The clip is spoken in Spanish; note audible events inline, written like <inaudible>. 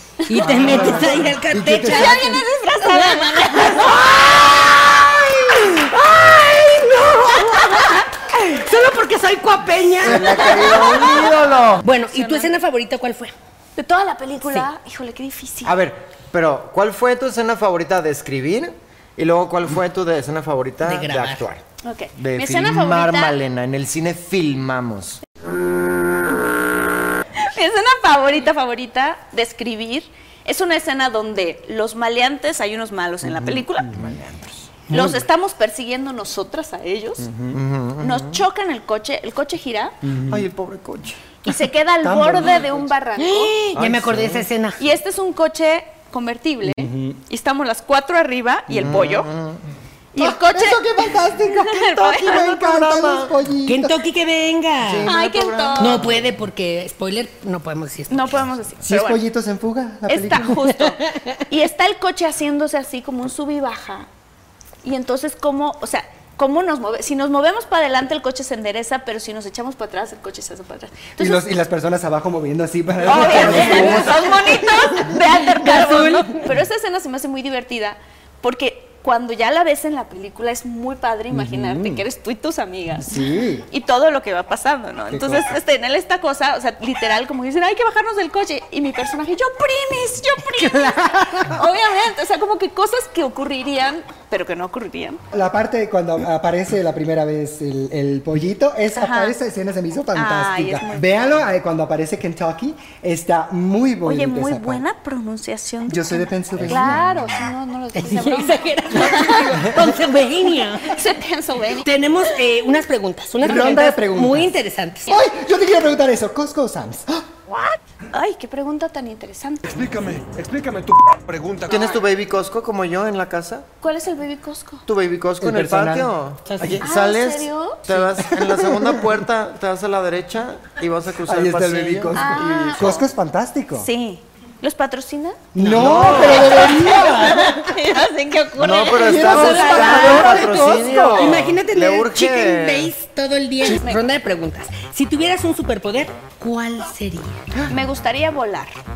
y te metes ahí al cartecho. Ya vienes disfrazada, mamá. Solo porque soy cuapeña. ¡Querido ídolo! Bueno, ¿y tu escena favorita cuál fue? De toda la película, híjole, qué difícil. A ver, pero ¿cuál fue tu escena favorita de escribir? Y luego, ¿cuál fue tu de- escena favorita De de, grabar. actuar? Ok. De Mi escena filmar, favorita. Malena. En el cine filmamos. Mi escena favorita, favorita de escribir es una escena donde los maleantes, hay unos malos en la película. Los estamos persiguiendo nosotras a ellos. Nos chocan el coche, el coche gira Ay, el pobre coche. y se queda al Tan borde bonito de un barranco. ya me acordé de esa escena. Y este es un coche convertible. Y estamos las cuatro arriba y el pollo. Y el coche. Mm. Ah, Eso qué fantástico. <laughs> El Kentucky, pollo. me encantan los pollitos. Kentucky que venga. Ay, qué No puede porque spoiler no podemos decir. No podemos decir. Si pero es bueno. pollitos en fuga, la Está película. <laughs> justo. Y está el coche haciéndose así como un sub y baja. Y entonces, ¿cómo? O sea, ¿cómo nos movemos? Si nos movemos para adelante, el coche se endereza, pero si nos echamos para atrás, el coche se hace para atrás. Y, Entonces, los- y las personas abajo moviendo así para. obviamente, <laughs> son bonitos de altercarbón, ¿no? Pero esta escena se me hace muy divertida porque cuando ya la ves en la película es muy padre imaginarte que eres tú y tus amigas. Sí. Y todo lo que va pasando, ¿no? Entonces, este, en él esta cosa, o sea, literal, como dicen, hay que bajarnos del coche. Y mi personaje, yo primis, yo <laughs> primis. Obviamente, o sea, como que cosas que ocurrirían, pero que no ocurrirían. <laughs> La parte de cuando aparece la primera vez el, el pollito, esa, Ajá. esa escena se me hizo Ay, fantástica. es muy- Véanlo ahí cuando aparece Kentucky, está muy bonita. Oye, muy esa parte. buena pronunciación. Yo soy de Pensilvania. Claro, sí, no, no lo dije. Exagerado. Pennsylvania. <laughs> Soy de Pennsylvania. Tenemos eh, unas preguntas, unas Ronda de preguntas, preguntas. muy interesantes. ¡Ay! Yo te quiero preguntar eso. Costco o Sam's. ¡Ah! Ay, qué pregunta tan interesante. Explícame, explícame tu p- pregunta. ¿Tienes tu baby Costco como yo en la casa? ¿Cuál es el baby Costco? ¿Tu baby Costco El en el personal. patio? Sí, sí. Aquí, Ah, ¿en sales, serio? te vas en la segunda puerta, te vas a la derecha y vas a cruzar Ahí el está el pasillo. baby Costco. Costco es fantástico. Ah. Sí. ¿Los <laughs> patrocina? No, pero debería. <laughs> no sé qué ocurre. No, pero está Quiero ser buscando embajadora de patrocinio. Imagínate Le tener urge. chicken base todo el día. Ronda de preguntas. Si tuvieras un superpoder, ¿cuál sería? Me gustaría volar.